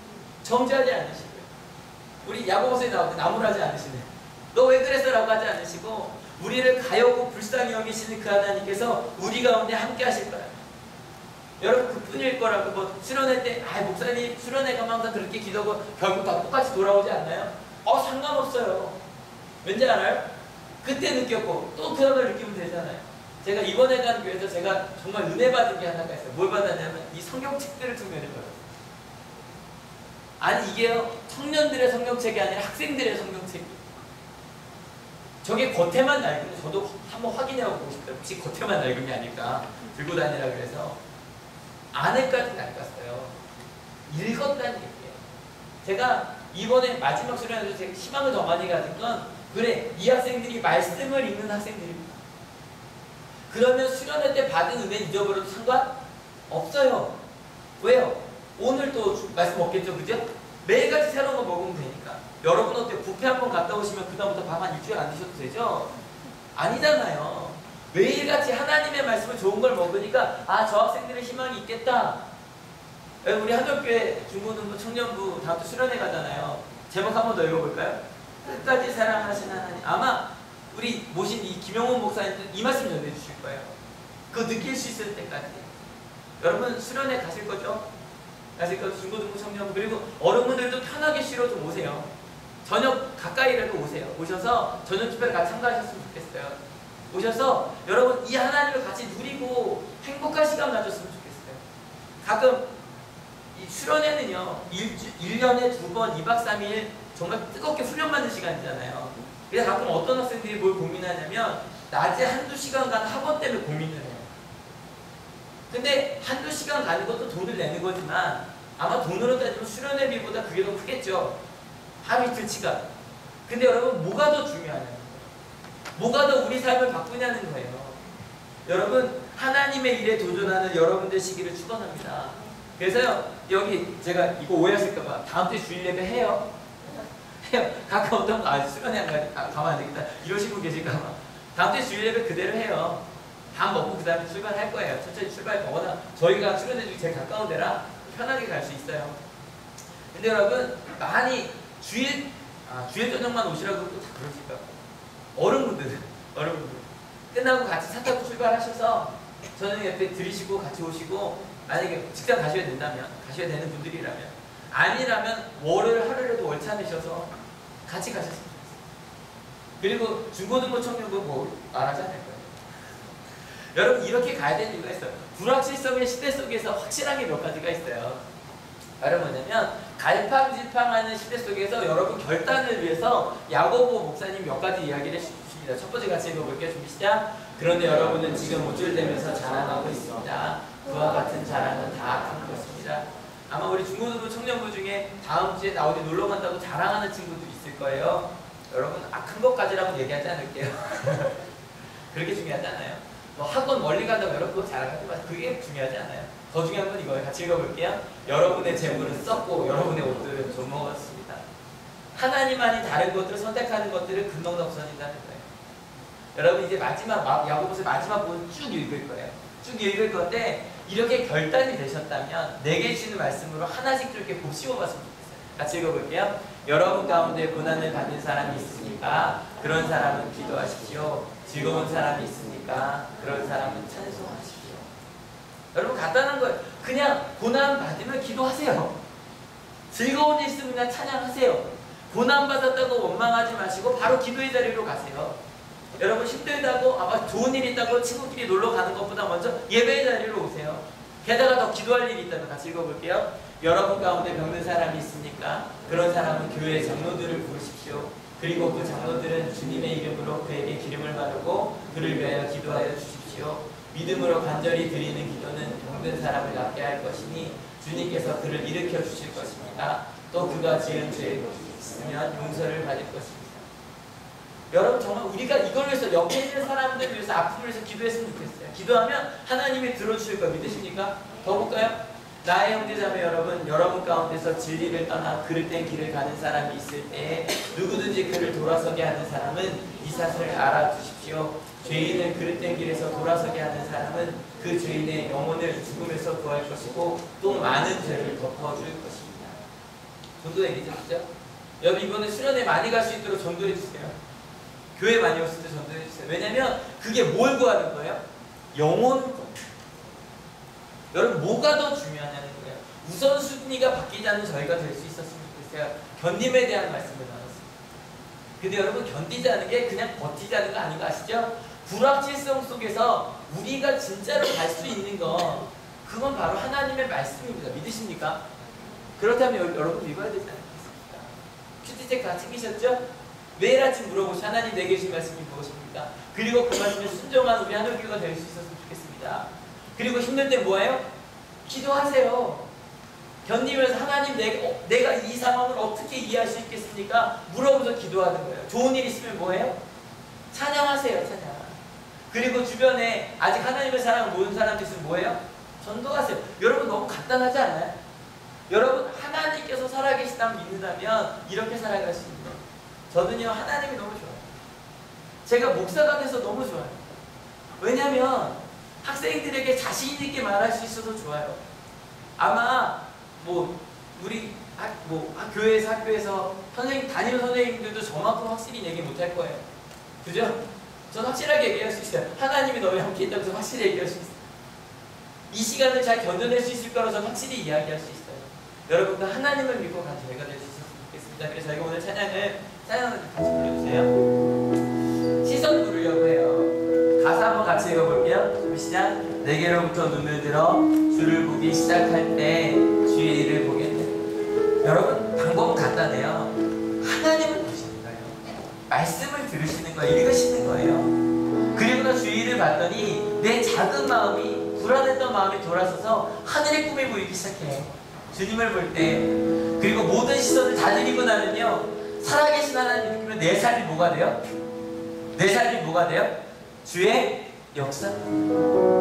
정죄하지 않으시고요. 우리 야고보서에 나오는데 나무라지 않으시네. 너왜 그랬어? 라고 하지 않으시고 우리를 가여고 불쌍히 여기시는 그 하나님께서 우리 가운데 함께 하실 거예요. 여러분 그뿐일 거라고 뭐 수련회 때 아 목사님 수련회 가면 항상 그렇게 기도하고 결국 다 똑같이 돌아오지 않나요? 어 상관없어요. 왠지 알아요? 그때 느꼈고 또 그 다음에 느끼면 되잖아요. 제가 이번에 간 교회에서 제가 정말 은혜 받은 게 하나가 있어요. 뭘 받았냐면 이 성경책들을 통해서 받았어요. 아니 이게요 청년들의 성경책이 아니라 학생들의 성경책이에요. 저게 겉에만 낡은 저도 한번 확인해보고 싶어요. 혹시 겉에만 낡은 게 아닐까 들고 다니라 그래서 안에까지 낡았어요. 읽었다는 얘기예요. 제가 이번에 마지막 수련회에서 제가 희망을 더 많이 가진 건 그래 이 학생들이 말씀을 읽는 학생들입니다. 그러면 수련회 때 받은 은혜 잊어버려도 상관 없어요. 왜요? 오늘 또 주- 말씀 없겠죠, 그죠? 매일같이 새로운 거 먹으면 되니까. 여러분 어때? 뷔페 한 번 갔다 오시면 그다음부터 밥 한 일주일 안 드셔도 되죠? 아니잖아요. 매일같이 하나님의 말씀을 좋은 걸 먹으니까 아 저 학생들의 희망이 있겠다. 여러분, 우리 한국교회 중고등부 청년부 다음 주 수련회 가잖아요. 제목 한 번 더 읽어볼까요? 끝까지 사랑하시는 하나님. 아마 우리 모신 이 김영훈 목사님도 이 말씀 전해 주실 거예요. 그거 느낄 수 있을 때까지. 여러분 수련회 가실 거죠? 가실 거 중고등부 청년 그리고 어른분들도 편하게 쉬러 좀 오세요. 저녁 가까이라도 오세요. 오셔서 저녁 집회를 같이 참가하셨으면 좋겠어요. 오셔서 여러분 이 하나님을 같이 누리고 행복한 시간 가졌으면 좋겠어요. 가끔 이 수련회는요 일주, 1년에 두 번, 2박 3일 정말 뜨겁게 훈련받는 시간이잖아요. 그래서 가끔 어떤 학생들이 뭘 고민하냐면 낮에 한두 시간 간 학원 때문에 고민을 해요. 근데 한두 시간 가는 것도 돈을 내는 거지만 아마 돈으로 따지면 수련회비보다 그게 더 크겠죠. 하루 이틀 치가. 근데 여러분 뭐가 더 중요하냐는 거예요. 뭐가 더 우리 삶을 바꾸냐는 거예요. 여러분 하나님의 일에 도전하는 여러분들 시기를 축원합니다. 그래서요 여기 제가 이거 오해하실까봐 다음 주에 주일 예배 해요. 가끔 어떤 거 아, 수련회 안 가, 아, 가면 안 되겠다 이러시고 계실까봐 다음 주에 주일 예배 그대로 해요. 밥 먹고 그 다음에 출발할 거예요. 천천히 출발 거거나 저희가 수련회 중에 제일 가까운 데라 편하게 갈 수 있어요. 근데 여러분 많이 주일 아 주일 저녁만 오시라고 하면 또다 그러실까? 어른분들은 어른분들 끝나고 같이 차 타고 출발하셔서 저는 옆에 들이시고 같이 오시고 만약에 직장 가셔야 된다면 가셔야 되는 분들이라면 아니라면 월을 하루라도 월차 내셔서 같이 좋겠어요. 그리고 중고등부 청년부 뭐 말하지 않을 거예요. 여러분 이렇게 가야 되는 이유가 있어요. 불확실성의 시대 속에서 확실한 게 몇 가지가 있어요. 바로 뭐냐면 갈팡질팡하는 시대 속에서 여러분 결단을 위해서 야고보 목사님 몇 가지 이야기를 해주십니다. 첫 번째 같이 읽어볼게요. 준비 시작. 그런데 여러분은 지금 우쭐대면서 자랑하고 있습니다. 그와 같은 자랑은 다 악한 것입니다. 아마 우리 중고등부 청년부 중에 다음 주에 나 어디 놀러 간다고 자랑하는 친구도 있을 거예요. 여러분 악한 것까지라고 얘기하지 않을게요. 그렇게 중요하지 않아요. 뭐 학원 멀리 간다고 여러분 자랑하지 마세요. 그게 중요하지 않아요. 더 중요한 건 이거예요. 같이 읽어볼게요. 여러분의 재물은 썩고 여러분의 옷들은 좀 먹었습니다. 하나님만이 다른 것들을 선택하는 것들을 금방덕선이라는 거예요. 여러분 이제 마지막 마- 야고보서 마지막 부분 쭉 읽을 거예요. 쭉 읽을 건데 이렇게 결단이 되셨다면 내게 주는 말씀으로 하나씩 좀 이렇게 곱씹어 봤으면 좋겠어요. 같이 읽어볼게요. 여러분 가운데 고난을 받는 사람이 있으니까 그런 사람은 기도하십시오. 즐거운 사람이 있으니까 그런 사람은 찬송하십시오. 여러분 간단한 거예요. 그냥 고난 받으면 기도하세요. 즐거운 일 있으면 그냥 찬양하세요. 고난 받았다고 원망하지 마시고 바로 기도의 자리로 가세요. 여러분 힘들다고 아마 좋은 일 있다고 친구끼리 놀러 가는 것보다 먼저 예배의 자리로 오세요. 게다가 더 기도할 일이 있다면 같이 읽어볼게요. 여러분 가운데 병든 사람이 있으니까 그런 사람은 교회 장로들을 부르십시오. 그리고 그 장로들은 주님의 이름으로 그에게 기름을 바르고 그를 위하여 기도하여 주십시오. 믿음으로 간절히 드리는 기도는 병든 사람을 낫게 할 것이니 주님께서 그를 일으켜 주실 것입니다. 또 그가 지은 죄 있으면 용서를 받을 것입니다. 여러분 정말 우리가 이걸 위해서 옆에 있는 사람들 위해서 아픔을 위해서 기도했으면 좋겠어요. 기도하면 하나님이 들어주실 거 믿으십니까? 더 볼까요? 나의 형제자매 여러분, 여러분 가운데서 진리를 떠나 그릇된 길을 가는 사람이 있을 때 누구든지 그를 돌아서게 하는 사람은 이 사실을 알아두십시오. 죄인을 그릇된 길에서 돌아서게 하는 사람은 그 죄인의 영혼을 죽음에서 구할 것이고 또 많은 죄를 덮어줄 것입니다. 전도 얘기죠, 그죠? 여러분 이번에 수련회 많이 갈 수 있도록 전도해 주세요. 교회 많이 오실 때 전도해 주세요. 왜냐면 그게 뭘 구하는 거예요? 영혼 구 여러분 뭐가 더 중요하냐는 거예요. 우선순위가 바뀌지 않는 저희가 될 수 있었으면 좋겠어요. 견딤에 대한 말씀을 나눴습니다. 근데 여러분 견디자는 게 그냥 버티자는 거 아닌 거 아시죠? 불확실성 속에서 우리가 진짜로 갈 수 있는 건 그건 바로 하나님의 말씀입니다. 믿으십니까? 그렇다면 여- 여러분 읽어야 되지 않겠습니까? 큐티책 다 챙기셨죠? 매일 아침 물어보시 하나님 내게 주신 말씀이 무엇입니까? 그리고 그 말씀에 순종한 우리 하늘 교가 될 수 있었으면 좋겠습니다. 그리고 힘들 때 뭐예요? 기도하세요. 견디면서 하나님 내가, 어, 내가 이 상황을 어떻게 이해할 수 있겠습니까? 물어보면서 기도하는 거예요. 좋은 일 있으면 뭐예요? 찬양하세요, 찬양. 그리고 주변에 아직 하나님의 사랑을 모르는 사람들 있으면 뭐예요? 전도하세요. 여러분 너무 간단하지 않아요? 여러분 하나님께서 살아계시다면 믿는다면 이렇게 살아갈 수 있는 거예요. 저는요 하나님이 너무 좋아요. 제가 목사가 돼서 너무 좋아요. 왜냐면 학생들에게 자신 있게 말할 수 있어서 좋아요. 아마 뭐 우리 학, 뭐 학- 교회에서 학교에서 선생님 담임는 선생님들도 저만큼 확실히 얘기 못할 거예요. 그죠? 전 확실하게 얘기할 수 있어요. 하나님이 너와 함께 있다고 저는 확실히 얘기할 수 있어요. 이 시간을 잘 견뎌낼 수 있을 거라고 저는 확실히 이야기할 수 있어요. 여러분도 하나님을 믿고 간 저희가 될 수 있었으면 좋겠습니다. 그래서 저희가 오늘 찬양을 찬양을 같이 불러주세요. 시선 부르려고 해요. 가사 한번 같이 읽어볼게요. 준비 시작. 내게로부터 눈을 들어 주를 보기 시작할 때 주의 일을 보겠네. 여러분 방법은 간단해요. 하나님을 보시는 거예요. 말씀을 들으시는 거예요. 읽으시는 거예요. 그리고 나 주의 일을 봤더니 내 작은 마음이 불안했던 마음이 돌아서서 하늘의 꿈이 보이기 시작해요. 주님을 볼 때 그리고 모든 시선을 다 드리고 나면요 살아계신 하나님 그럼 내 삶이 뭐가 돼요? 내 삶이 뭐가 돼요? 주의 역사